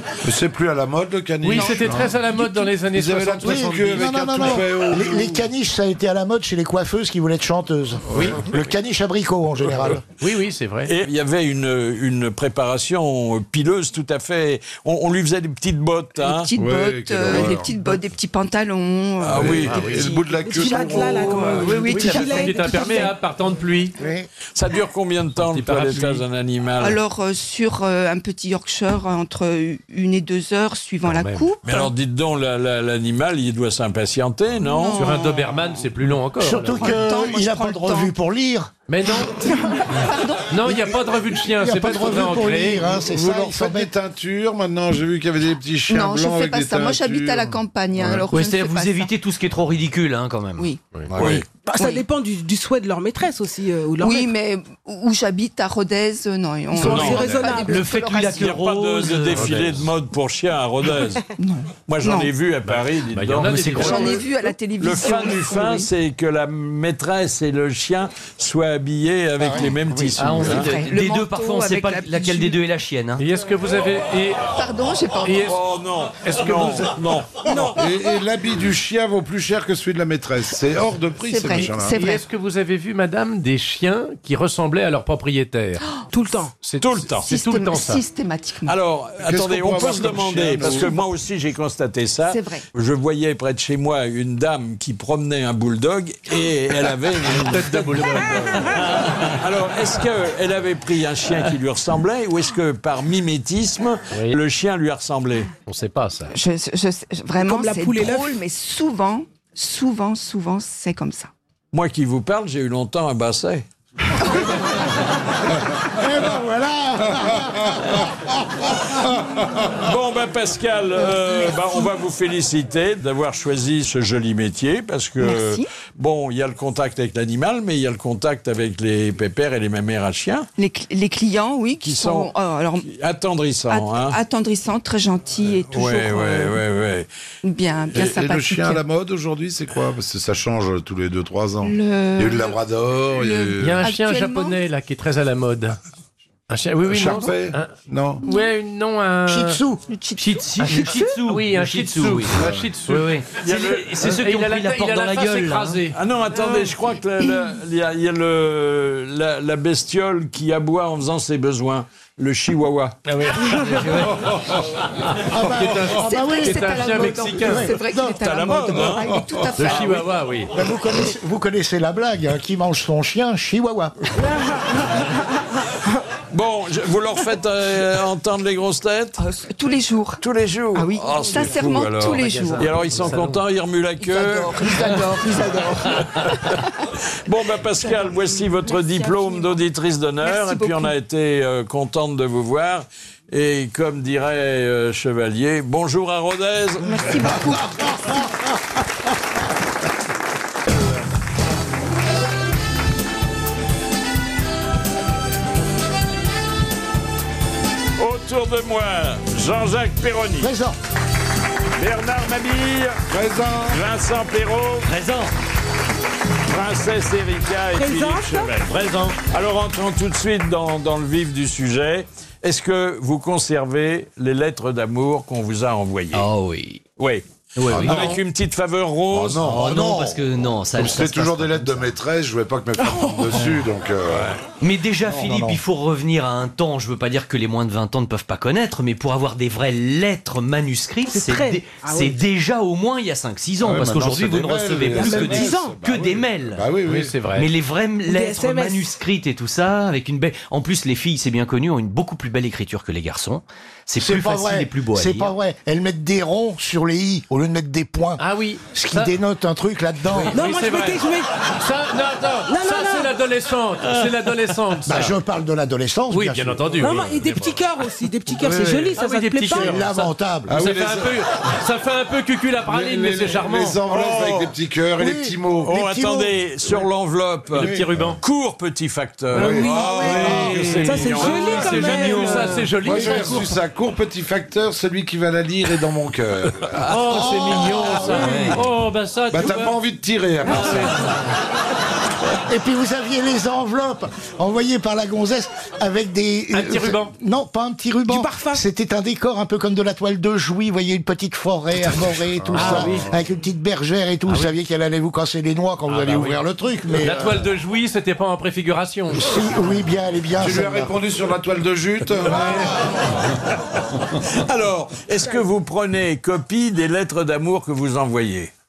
Mais c'est plus à la mode, le caniche Oui, c'était très à la mode dans les années Ils avaient la 60. touffe queue avec Non, non, un non, non. toupet haut. Les, les caniches, ça a été à la mode chez les coiffeuses qui voulaient être chanteuses. Oui. Le caniche abricot, en général. Oui, oui, c'est vrai. Et il y avait une, une préparation pileuse tout à fait. On, on lui faisait des petites bottes. hein. Des petites Ouais, bottes, quelle euh, horreur. des petites bottes, des petits pantalons. Ah euh, oui. des Ah Et petits- le bout de la des queue. petits sont matelas, là, gros, comment- euh, Oui, oui, Oui, la tout à petite fait, Qui est tout à fait. hein. imperméable par temps de pluie. Ça dure combien de temps Petit le toilettage parapluie. d'un animal Alors, euh, sur euh, un petit Yorkshire, euh, entre euh, une et deux heures, suivant la même. coupe. Mais alors, dites donc, la- la- l'animal, il doit s'impatienter, non Sur un Doberman, c'est plus long encore. Surtout alors. temps, moi, qu'il je n'a prends pas de le revue temps. pour lire. Mais non. Non, il n'y a pas de revue de chien. Il n'y C'est a pas de ce qu'on a revue pour ancré. lire, hein, c'est Vous ça. leur il faut faites des mettre- teintures maintenant. J'ai vu qu'il y avait des petits chiens non, je blancs ne fais avec pas des ça. Moi, j'habite à la teintures. campagne. hein, alors, Ouais, je ne c'est-à-dire fais vous pas ça. évitez tout ce qui est trop ridicule hein, quand même. Oui. Oui. Bah, Ça Oui. dépend du, du souhait de leur maîtresse aussi, euh, ou de leur Oui, maître. mais où j'habite, à Rodez, euh, non. On, sont on- assez on- raisonnables. Le fait qu'il a Il n'y que a pas de, rose. de défilé de mode pour chiens à Rodez. Moi, j'en Non. ai vu à Paris. dites Bah, il y en donc. a des gros. J'en ai vu à la télévision. Le fin du fin, Oui. c'est que la maîtresse et le chien soient habillés avec les mêmes tissus. Ah, on hein. sait- vrai. des Le deux manteau parfois on sait avec pas la laquelle bijou. des deux est la chienne. hein. Et est-ce que vous avez. Et, Pardon, j'ai pas et est-ce- Oh non Est-ce que non, vous- non, Et, et l'habit du chien vaut plus cher que celui de la maîtresse. C'est hors de prix, C'est ces vrai, machins-là. c'est et vrai. est-ce que vous avez vu, madame, des chiens qui ressemblaient à leur propriétaire Tout le temps. C'est tout le temps. C'est tout le temps, ça. Systématiquement. Alors, attendez, qu'on on peut peut avoir se comme demander, chien, parce nous que moi aussi j'ai constaté ça. C'est vrai. Je voyais près de chez moi une dame qui promenait un bulldog et elle avait une tête de bulldog. Alors, est-ce qu'elle avait pris un chien qui lui ressemblait ou est-ce que par mimétisme, Oui. le chien lui a ressemblé On sait pas ça. Je, je- je- vraiment, Comme la c'est poule et l'œuf. drôle, mais souvent, souvent, souvent, c'est comme ça. Moi qui vous parle, j'ai eu longtemps un basset. Bon, ben Pascal, euh, ben, on va vous féliciter d'avoir choisi ce joli métier parce que, Merci. bon, il y a le contact avec l'animal, mais il y a le contact avec les pépères et les mamères à chiens. Les, cl- les clients, oui, qui, Qui sont, sont- euh, alors, Attendrissant, at- hein. attendrissants, très gentils et toujours Ouais, ouais, ouais, euh, ouais. bien, bien Et, et le sympathiques. chien à la mode aujourd'hui, c'est quoi Parce que ça change tous les 2-3 ans. Il y a eu Le- le labrador, Oh, il y a eu Il y a un chien Actuellement- japonais là qui est très à la mode. Un chien, oui, le oui, non. charpet. Un- Non. Ouais, non, Euh, un. le chip- Shih Tzu. Un shih tzu. Ah, Oui, un Le shih tzu. Oui, Un shih tzu. oui. oui. Il y a C'est le- c'est ceux Et qui ont il a pris la tête- porte il a dans la face gueule. là, hein. écrasée. Ah non, attendez, je crois que le- le- il y a, il y a le, la, la bestiole qui aboie en faisant ses besoins, le chihuahua. Ah oui. Ah bah oui, c'est c'est un à la chien mode. mexicain. C'est vrai qu'il est à la mode. hein. Ah, Bah, il est tout à fait. Le chihuahua, oui. Ben, vous, connaissez, vous connaissez la blague, hein, qui mange son chien, chihuahua. Bon, je- vous leur faites euh, entendre les grosses têtes Ah, c'est- Tous les jours. Tous les jours. Ah oui, Oh, c'est sincèrement, fou, alors. tous les jours. Et alors ils sont contents, ils remuent la Ils queue. adorent, ils adorent, ils adorent. Bon, bah Pascal, voici votre Merci diplôme infiniment. d'auditrice d'honneur. Merci Et puis on beaucoup. a été euh, contente de vous voir. Et comme dirait euh, Chevalier, bonjour à Rodez. Merci beaucoup. Autour de moi, Jean-Jacques Perroni, Présent. Bernard Mabille, Présent. Vincent Perrault, Présent. Princesse Erika et Présente. Philippe Chevalier. Présent. Alors entrons tout de suite dans, dans le vif du sujet. Est-ce que vous conservez les lettres d'amour qu'on vous a envoyées Ah oui. Oui. Ah, Oui, Ah, oui. Avec une petite faveur Oh rose. non, Oh oh non, non. parce que non, ça. Comme ça c'était se passe toujours pas des lettres de comme ça. maîtresse, je voulais pas que mes femmes tombent dessus, donc. euh, Mais déjà, Philippe, il faut revenir à un temps. Je veux pas dire que les moins de 20 ans ne peuvent pas connaître, mais pour avoir des vraies lettres manuscrites, C'est c'est très- dé- Ah c'est oui. déjà au moins il y a 5-6 ans, Ah ouais, parce maintenant, qu'aujourd'hui c'est vous des ne mails, recevez des plus que SMS. des, que Bah oui. des mails. Bah oui, Oui, oui. c'est vrai. Mais les vraies lettres SMS. manuscrites et tout ça, avec une belle. En plus, les filles, c'est bien connu, ont une beaucoup plus belle écriture que les garçons. C'est C'est plus pas facile et vrai. plus beau à C'est lire. pas vrai. Elles mettent des ronds sur les i au lieu de mettre des points. Ah oui. Ce qui Ça- dénote un truc là-dedans. Non, Oui, moi, c'est je vrai. m'étais joué. Ça, non, attends. Non, non, ça, non. Ah. c'est l'adolescente. C'est l'adolescente. ça. Bah, je parle de l'adolescence. Oui, bien sûr. entendu. Non, oui. mais- et des petits cœurs aussi. Des petits cœurs, c'est oui. joli, Ah ça, oui, ça des te plaît petits pas C'est cœurs. lamentable. Ah Ça oui, fait les- un peu, ça fait un peu cucul la praline, mais c'est charmant. Les enveloppes Oh. avec des petits cœurs et les petits mots. Oh, Les petits attendez, sur l'enveloppe. Le petit ruban. Court petit facteur. Oui. Ah oui, que Ça, c'est mignon. joli Ah, quand c'est même. mignon, ça, c'est joli. Moi, j'ai ça, court. reçu ça. Court petit facteur, celui qui va la lire est dans mon cœur. Ah, Oh, c'est mignon, Ah, ça. Oh, bah ça, Bah, tu t'as vois. pas envie de tirer, hein. Oh, à part ça. Et puis vous aviez les enveloppes envoyées par la gonzesse avec des. euh, Un petit ruban. Non, pas un petit ruban. Du parfum. C'était un décor un peu comme de la toile de Jouy. Vous voyez une petite forêt arborée, tout Ah ça, avec une petite bergère et tout. vous saviez qu'elle allait vous casser les noix quand vous alliez bah ouvrir le truc. Mais La euh, toile de Jouy, c'était pas en préfiguration. si, oui, bien, elle est bien. Tu lui as celle-là. répondu sur la toile de jute. ouais. Ah, Alors, est-ce que vous prenez copie des lettres d'amour que vous envoyez